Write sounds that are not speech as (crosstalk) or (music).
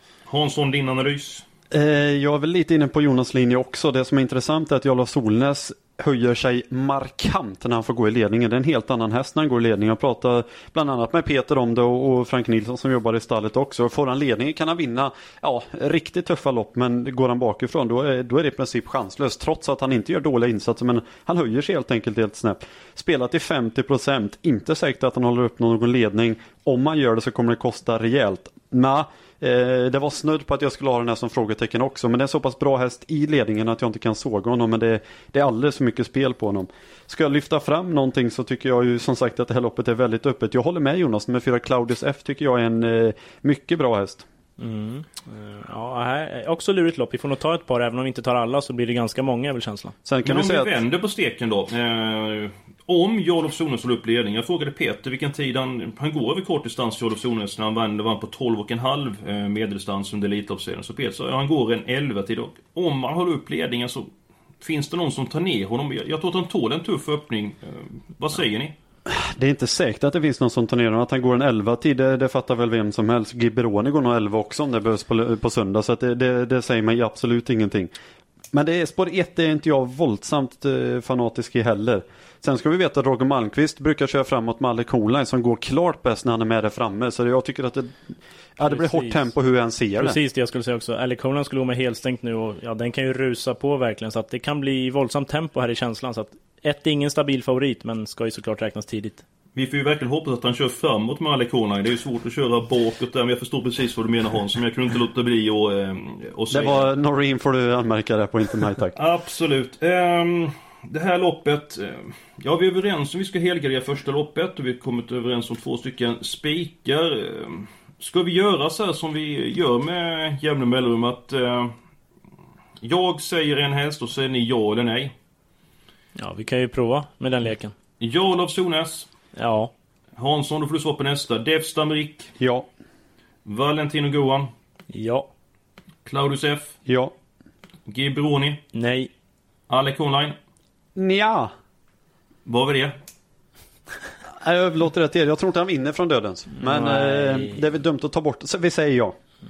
Hansson, din analys? Eh, jag är väl lite inne på Jonas linje också. Det som är intressant är att Jarl Solnäs höjer sig markant när han får gå i ledningen. Det är en helt annan häst när han går i ledningen. Jag pratade bland annat med Peter om det och Frank Nilsson som jobbar i stallet också. Får han ledningen kan han vinna ja, riktigt tuffa lopp men går han bakifrån då är, då är det i princip chanslöst. Trots att han inte gör dåliga insatser men han höjer sig helt enkelt helt snäpp. Spelat till 50% inte säkert att han håller upp någon ledning. Om han gör det så kommer det kosta rejält. Men Eh, det var snudd på att jag skulle ha den här som frågetecken också. Men det är så pass bra häst i ledningen att jag inte kan såga honom. Men det, det är alldeles för mycket spel på honom. Ska jag lyfta fram någonting så tycker jag ju som sagt att det här loppet är väldigt öppet. Jag håller med Jonas. Med fyra Claudius F tycker jag är en eh, mycket bra häst. Mm. Eh, ja, här, också lurigt lopp. Vi får nog ta ett par. Även om vi inte tar alla så blir det ganska många är väl känslan. Sen kan Men vi om vi vänder på steken då. Eh, om Jarlof Sones håller upp ledningen. Jag frågade Peter vilken tid han... Han går över kort distans Jarlof Sones när han vann, vann på 12,5 eh, medeldistans under Elitloppsserien. Så Peter sa han går en 11 tid. Och om han håller upp ledningen så finns det någon som tar ner honom. Jag tror att han tål en tuff öppning. Eh, vad säger ni? Det är inte säkert att det finns någon som tar ner honom. Att han går en 11 tid det, det fattar väl vem som helst. Gibberoni går nog 11 också om det behövs på, på söndag. Så det, det, det, säger mig absolut ingenting. Men det är, spår 1 är inte jag våldsamt eh, fanatisk i heller. Sen ska vi veta att Roger Malmqvist brukar köra framåt med Alec Holline som går klart bäst när han är med där framme. Så jag tycker att det, ja, det blir hårt tempo hur han ser det. Precis det jag skulle säga också. Alec Holline skulle gå med helstängt nu och ja, den kan ju rusa på verkligen. Så att det kan bli våldsamt tempo här i känslan. Så att ett är ingen stabil favorit men ska ju såklart räknas tidigt. Vi får ju verkligen hoppas att han kör framåt med Alec Holline. Det är ju svårt att köra bakåt där men jag förstår precis vad du menar Hans. Men jag kunde inte låta bli att, äh, säga. Det var Noreen får du anmärka det på, inte mig tack. (laughs) Absolut. Um det här loppet, eh, ja vi är överens om vi ska helgardera första loppet och vi har kommit överens om två stycken spikar. Eh, ska vi göra så här som vi gör med jämna mellanrum att eh, jag säger en häst och säger ni ja eller nej? Ja, vi kan ju prova med den leken. Jarl av Sonäs. Ja. Hansson, då får du svara på nästa. Def Stamrik. Ja. Valentino Goan. Ja. Claudius F. Ja. Gibroni. Nej. Alec Online. Nja. Vad var det? (laughs) Jag överlåter det till er. Jag tror inte han vinner från dödens. Men eh, det är väl dumt att ta bort. Så vi säger ja.